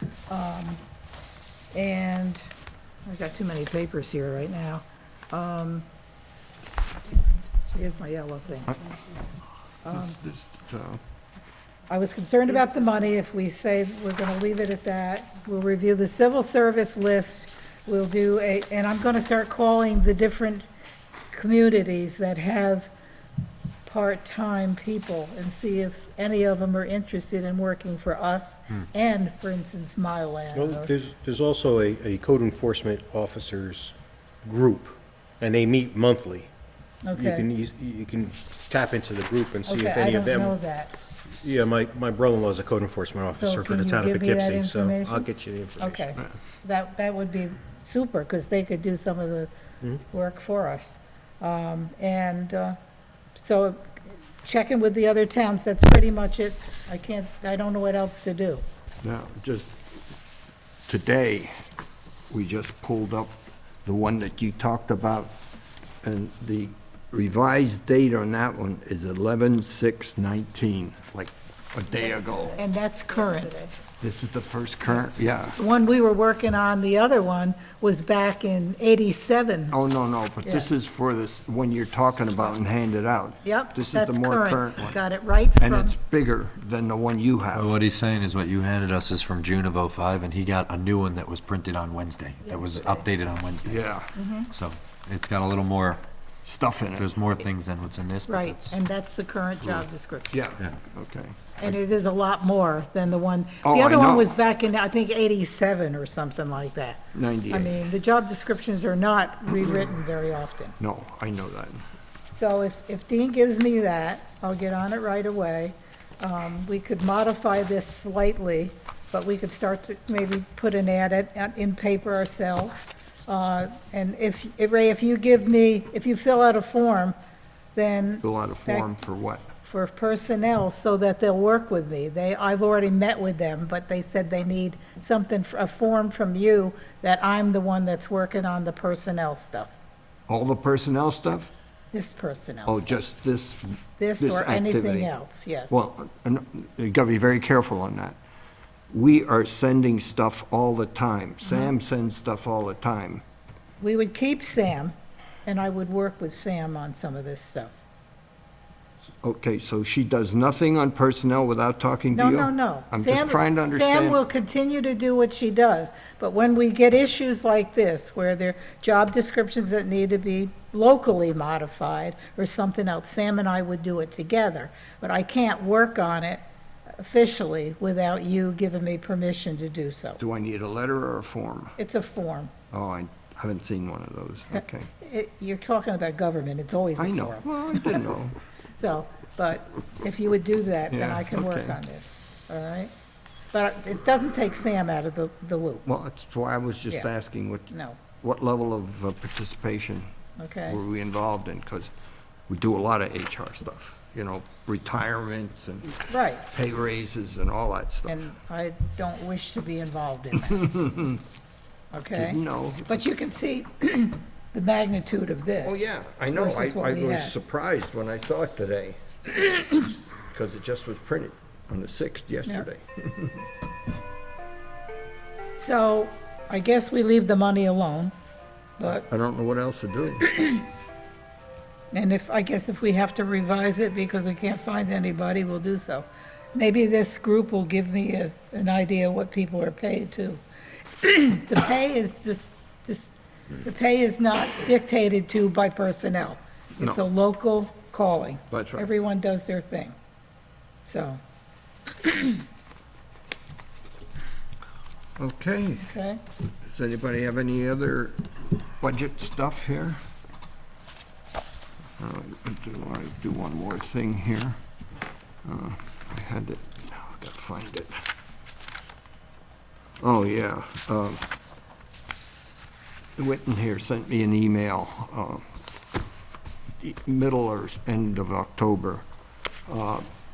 Um, And, I've got too many papers here right now. Um, Here's my yellow thing. This- this, uh, I was concerned about the money. If we say we're going to leave it at that, we'll review the civil service list. We'll do a, and I'm going to start calling the different communities that have part-time people and see if any of them are interested in working for us and, for instance, Mylan. Hmm. Well, or- there's, there's also a, a code enforcement officers group, and they meet monthly. You can, Okay. eas- you can tap into the group and see if Okay, I any of don't know them. that. Yeah, my, my brother-in-law is a code enforcement officer for can the you town of give me that Poughkeepsie, so I'll information? get you the information. Okay, that, that would be super, because they could do some of the work for us. Um, And uh, so checking with the other towns, that's pretty much it. I can't, I don't know what else to do. Now, just, today, we just pulled up the one that you talked about, and the revised date on that one is 11/6/19, like a day ago. And that's current. This is the first current, yeah. The one we were working on, the other one, was back in 87. Oh, no, no, but this Yeah. is for this, one you're talking about and handed out. Yep, This is that's the more current one. Got it right And from, it's bigger than the one you But have. Uh, What he's saying is what you handed us is from June of '05, and he got a new one that was printed on Wednesday, that was updated on Wednesday. Yeah, Mm-hmm. So it's got a little more, stuff in it. there's more things than what's in this, but right, that's. and that's the current job description. Yeah, Yeah. okay. And it is a lot more than the one, Oh, the I other one know. was back in, I think, 87 or something like that. I 98. mean, the job descriptions are not rewritten very often. No, I know that. So if, if Dean gives me that, I'll get on it right away. Um, We could modify this slightly, but we could start to maybe put an ad at- at- in paper ourselves. Uh, And if, if, Ray, if you give me, if you fill out a form, then. Fill out a that- form for what? for personnel so that they'll work with me. They, I've already met with them, but they said they need something, a form from you that I'm the one that's working on the personnel stuff, All the personnel stuff? this personnel Oh, stuff. just this? This or anything activity? else, yes. Well, and you gotta be very careful on that. We are sending stuff all the time. Mm-hmm. Sam sends stuff all the time. We would keep Sam, and I would work with Sam on some of this stuff. Okay, so she does nothing on personnel without talking to No, you? no, no. I'm Sam- just trying to Sam will understand. continue to do what she does, but when we get issues like this, where there are job descriptions that need to be locally modified or something else, Sam and I would do it together. But I can't work on it officially without you giving me permission to do so. Do I need a letter or a form? It's a form. Oh, I haven't seen one of those. Okay. It- You're talking about government, it's always a I form. know. Well, I didn't know. So, but if you would do that, then Yeah, I can work okay. on this, all right? But it doesn't take Sam out of the, the loop, Well, that's why I was just Yeah. asking what, no, what level of uh, participation okay? were we involved in? Because we do a lot of HR stuff, you know, retirements and Right, pay raises and all that stuff. and I don't wish to be involved in that. Didn't Okay? know. But you can see the magnitude of this. Oh, yeah, I know. I, Versus what I we was had. surprised when I saw it today, because it just was printed on the 6th yesterday. So I guess we leave the money alone, but, I don't know what else to do. and if, I guess if we have to revise it because we can't find anybody, we'll do so. Maybe this group will give me a, an idea what people are paid to. The pay is this, this, the pay is not dictated to by personnel. It's a No. local calling. That's right. Everyone does their thing, so, Okay, okay? does anybody have any other budget stuff here? Uh, I do want to do one more thing here. Uh, I had it, now i got to find it. Oh, yeah. um, Witten here sent me an email, uh, e- middle or s- end of October, uh,